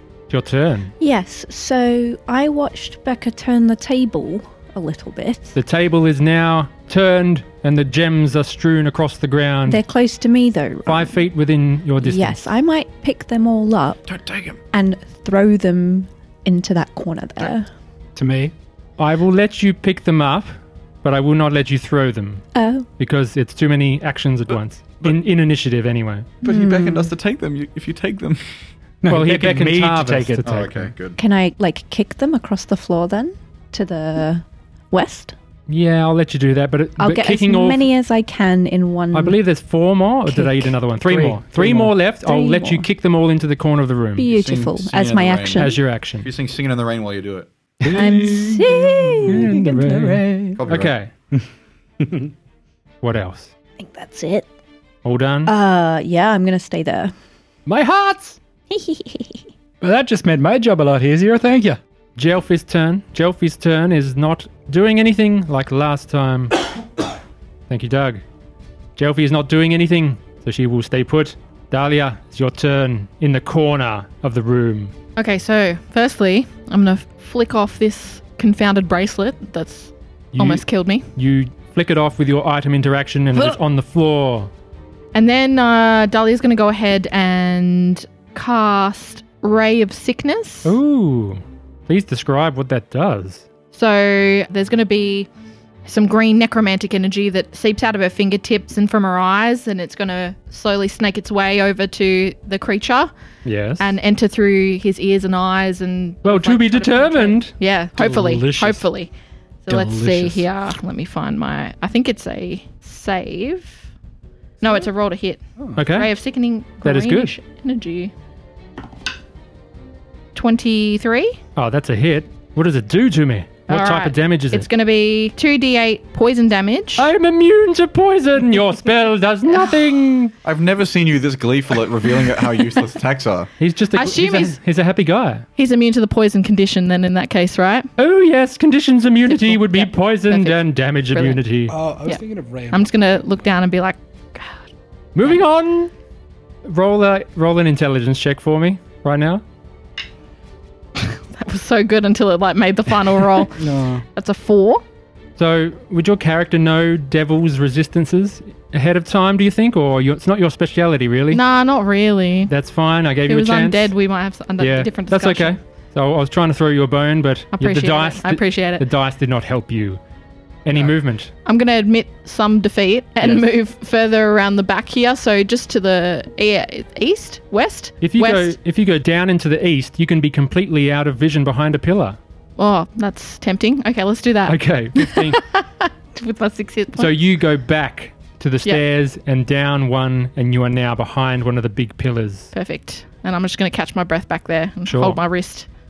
it's your turn. Yes, so I watched Becca turn the table a little bit. The table is now turned and the gems are strewn across the ground. They're close to me though. right? five feet within your distance. Yes, I might pick them all up Don't take him. and throw them into that corner there. To me. I will let you pick them up, but I will not let you throw them Oh, because it's too many actions at once. In, in initiative, anyway. But he beckoned us to take them. You, if you take them. No, well, he beckoned beckoned me to Tarvis take to it. Oh, take okay, them. good. can I like kick them across the floor then to the west? Yeah, I'll let you do that, but, it, I'll but get as kicking off. many as I can in one. I believe there's four more, or did I eat Kick. another one? Three, Three. more. Three, Three more more. left. i I'll Three let you more. kick them all into the corner of the room beautiful Sing- sing as in my the rain. action. as your If you action. sing Singing in the Rain while you do it. I'm singing in the rain. Copyright. Okay. what else? I think that's it. All done? Uh, yeah, I'm gonna stay there. My hearts! Well, that just made my job a lot easier, thank you. Jelfie's turn. Jelfie's turn is not doing anything like last time. Thank you, Doug. Jelfie is not doing anything, so she will stay put. Dahlia, it's your turn in the corner of the room. Okay, so firstly, I'm gonna flick off this confounded bracelet that's You, almost killed me, You flick it off with your item interaction and it's on the floor. and then uh, Dahlia's gonna go ahead and cast Ray of Sickness. Ooh. Please describe what that does. So there's going to be some green necromantic energy that seeps out of her fingertips and from her eyes, and it's going to slowly snake its way over to the creature Yes. and enter through his ears and eyes. And well, to like, be try penetrate. determined. Yeah, hopefully, Delicious. hopefully. So let's see Delicious. here. Let me find my. I think it's a save. No, it's a roll to hit. Ray Okay. of sickening. That is good. greenish Energy. Twenty-three. Oh, that's a hit. What does it do to me? What All type right. of damage is It's it? going to be 2d8 poison damage. I'm immune to poison. Your spell does nothing. I've never seen you this gleeful at revealing how useless attacks are. He's just a, I assume he's, he's- a, he's a happy guy. He's immune to the poison condition, then, in that case, right? Oh yes, conditions immunity Typical. would be Yeah, poisoned perfect. and damage Brilliant. immunity. Oh, I was Yeah. thinking of rain. I'm just going to look down and be like, Moving on. Roll a roll an intelligence check for me right now. that was so good until it like made the final roll. no. That's a four. So, would your character know devil's resistances ahead of time? Do you think, or your, it's not your speciality really? Nah, not really. That's fine. I gave If it you a was chance. undead, we might have s- under- yeah, different that's discussion. okay. So I was trying to throw you a bone, but I y- appreciate the dice it. I appreciate the it. dice did not help you. Any movement? I'm going to admit some defeat and Yes. move further around the back here. So just to the e- east, west, If you west. go if you go down into the east, you can be completely out of vision behind a pillar. Oh, that's tempting. Okay, let's do that Okay, 15. with my six hit points. So you go back to the stairs and down one, and you are now behind one of the big pillars. Perfect. And I'm just going to catch my breath back there and Sure. hold my wrist.